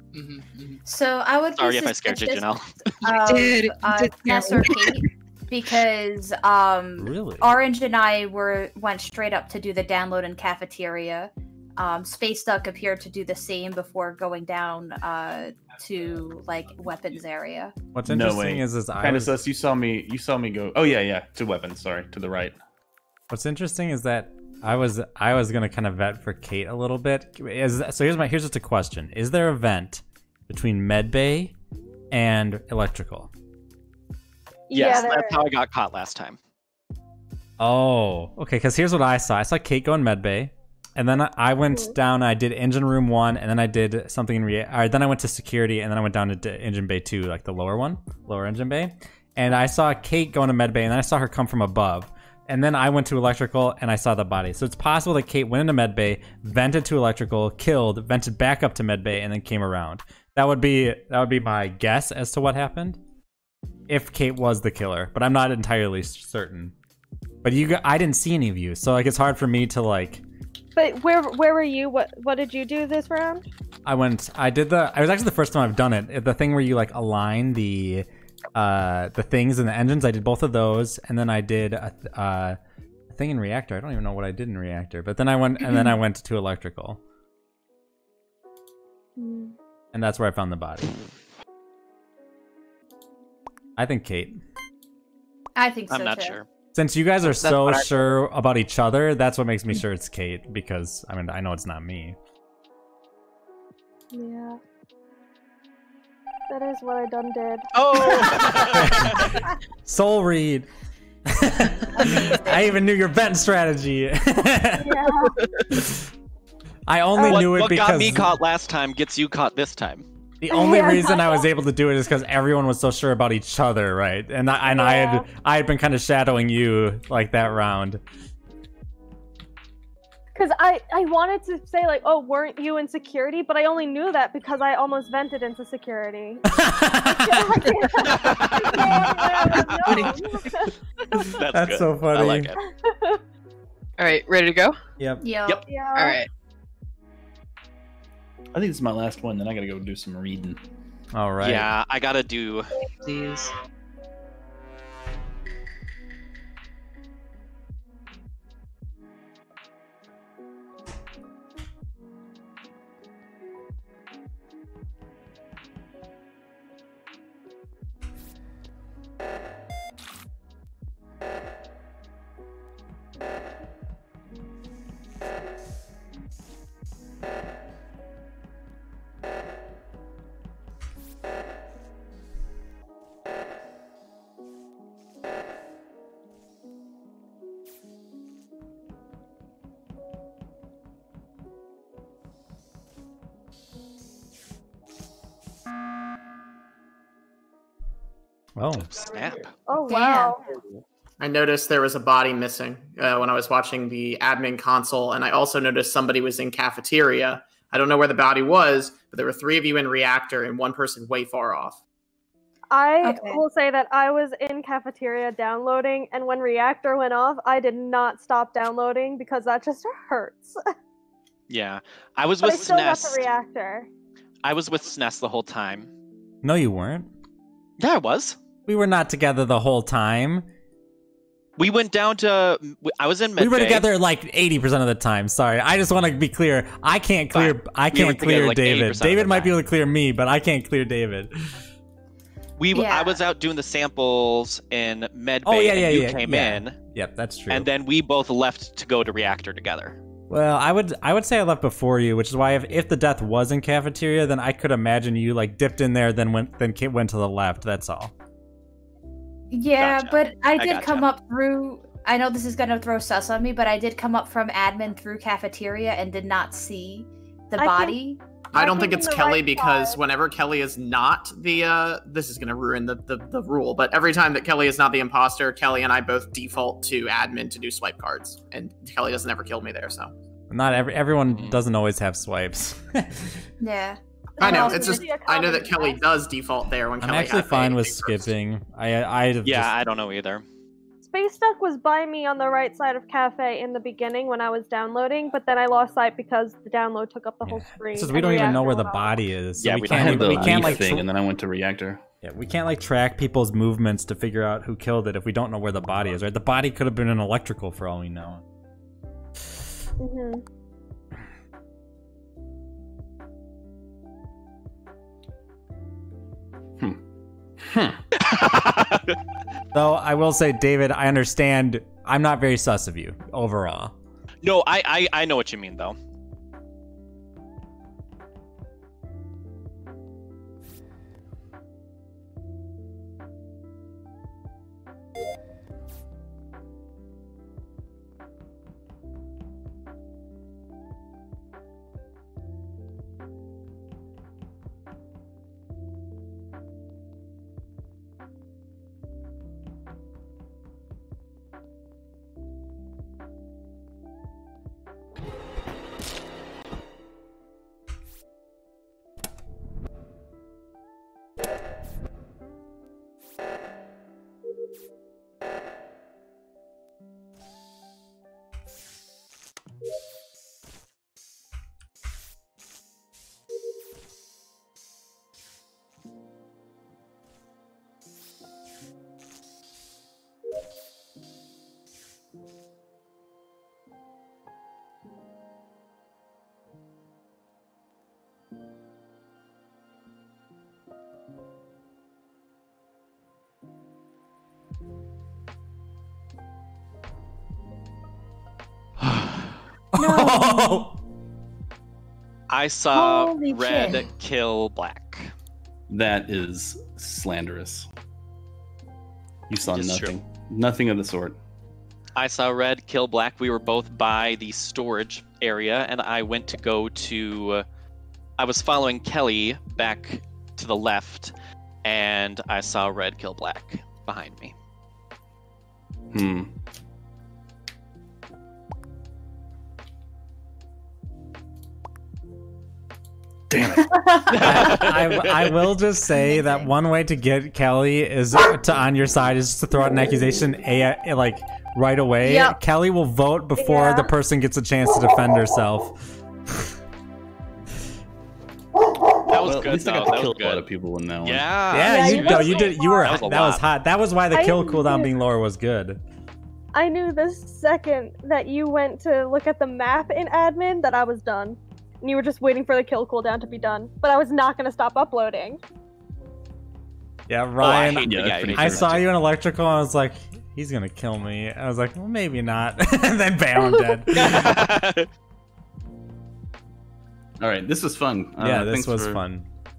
Mhm, mhm. So I would. be Sorry if I scared you, suspicious Janelle. of, did, you uh, did scare Ness or Kate because um, really, Orange and I were went straight up to do the download in cafeteria. Um, Space Duck appeared to do the same before going down uh, to like weapons area. what's interesting way. is, is I Kind of was, sus. You saw me. You saw me go. Oh yeah, yeah. To weapons. Sorry, to the right. what's interesting is that I was I was gonna kind of vet for Kate a little bit. Is so here's my here's just a question: Is there a vent between medbay and electrical? Yes, yeah, that's how I got caught last time. Oh, okay. Because here's what I saw. I saw Kate go in medbay, and then I- I went Mhm. down. I did engine room one, and then I did something in rea- or then I went to security, and then I went down to d- engine bay two, like the lower one, lower engine bay. And I saw Kate going to med bay, and then I saw her come from above. And then I went to electrical, and I saw the body. So it's possible that Kate went into med bay, vented to electrical, killed, vented back up to med bay, and then came around. That would be that would be my guess as to what happened. If Kate was the killer, but I'm not entirely certain. But you, I didn't see any of you, so like it's hard for me to like. But where where were you? What what did you do this round? I went. I did the. I was actually the first time I've done it. The thing where you like align the, uh, the things and the engines. I did both of those, and then I did a, uh, a thing in reactor. I don't even know what I did in reactor. But then I went, and then I went to electrical, Hmm. and that's where I found the body. I think Kate. I think so I'm not too. sure. Since you guys are That's so what I- sure about each other, that's what makes me sure it's Kate. Because I mean, I know it's not me. Yeah. That is what I done did. Oh! Soul read. I even knew your vent strategy. Yeah. I only what knew it what because got me caught last time gets you caught this time. The only Yeah. reason I was able to do it is because everyone was so sure about each other, right? And I, and I had I had been kind of shadowing you like that round. Because I, I wanted to say like, oh, weren't you in security? But I only knew that because I almost vented into security. That's, That's good. so funny. I like it. All right, ready to go? Yep. Yep. Yep. yeah. All right. I think this is my last one. Then I gotta go do some reading. All right. Yeah, I gotta do. Please. Oh. Snap. Oh Damn. wow. I noticed there was a body missing uh, when I was watching the admin console, and I also noticed somebody was in cafeteria. I don't know where the body was, but there were three of you in reactor and one person way far off. I Okay. will say that I was in cafeteria downloading, and when reactor went off, I did not stop downloading because that just hurts. Yeah, I was but I with still got the reactor. I was with Sness the whole time. No, you weren't. Yeah, I was. We were not together the whole time. We went down to. I was in. Med we were Medbay. together like eighty percent of the time. Sorry, I just want to be clear. I can't clear. Fine. I can't together, clear like, David. David the might be able to clear me, but I can't clear David. We. Yeah. I was out doing the samples in Medbay. Oh, yeah, and yeah, you yeah, came yeah. in, Yep, that's true. and then we both left to go to reactor together. well, I would I would say I left before you, which is why if, if the death was in cafeteria, then I could imagine you like dipped in there, then went then went to the left. That's all. Yeah, Gotcha. but I I did gotcha. come up through. I know this is gonna throw sus on me, but I did come up from admin through cafeteria and did not see the I body. I I don't think think it's Kelly right because side. whenever Kelly is not the uh this is gonna ruin the, the the rule, but every time that Kelly is not the imposter, Kelly and I both default to admin to do swipe cards. And Kelly doesn't ever kill me there, so Not every everyone doesn't always have swipes. Yeah. I know, it's just I know that Kelly does default there when I'm Kelly actually fine with a first. skipping. I I Yeah, I don't know either. Space Duck was by me on the right side of Cafe in the beginning when I was downloading, but then I lost sight because the download took up the whole screen. It's just we don't even know where the body is. So Yeah, we, we don't I can't had have the we can't like thing, tr- and then I went to reactor. yeah, we can't like track people's movements to figure out who killed it if we don't know where the body is. Right? The body could have been an electrical for all we know. Mm-hmm. Though I will say, David, I understand. I'm not very sus of you overall. no, I, I I know what you mean though. No. I saw Holy red shit. kill black. That is slanderous. You saw It's nothing. Nothing of the sort. I saw red kill black. We were both by the storage area, and I went to go to. Uh, I was following Kelly back to the left, and I saw red kill black behind me. Hmm. Damn it. I, I, I will just say that one way to get Kelly is to on your side is to throw out an accusation a, like right away. Yep. Kelly will vote before Yeah. the person gets a chance to defend herself. That was well, good. At least I though. got to That kill was a lot of people in that one. Yeah. yeah, yeah, you you no, was you did. You were That was that was, hot. That was why the I kill cooldown knew- being lower was good. I knew the second that you went to look at the map in admin that I was done. And you were just waiting for the kill cooldown to be done. But I was not going to stop uploading. Yeah, Oh, I Ryan. Yeah, yeah, I pretty hate I Sure. that saw you in electrical and I was like, he's gonna kill me. I was like, well, maybe not. and then bam, I'm dead. All right, this was fun. Uh, yeah, this thanks was for- fun.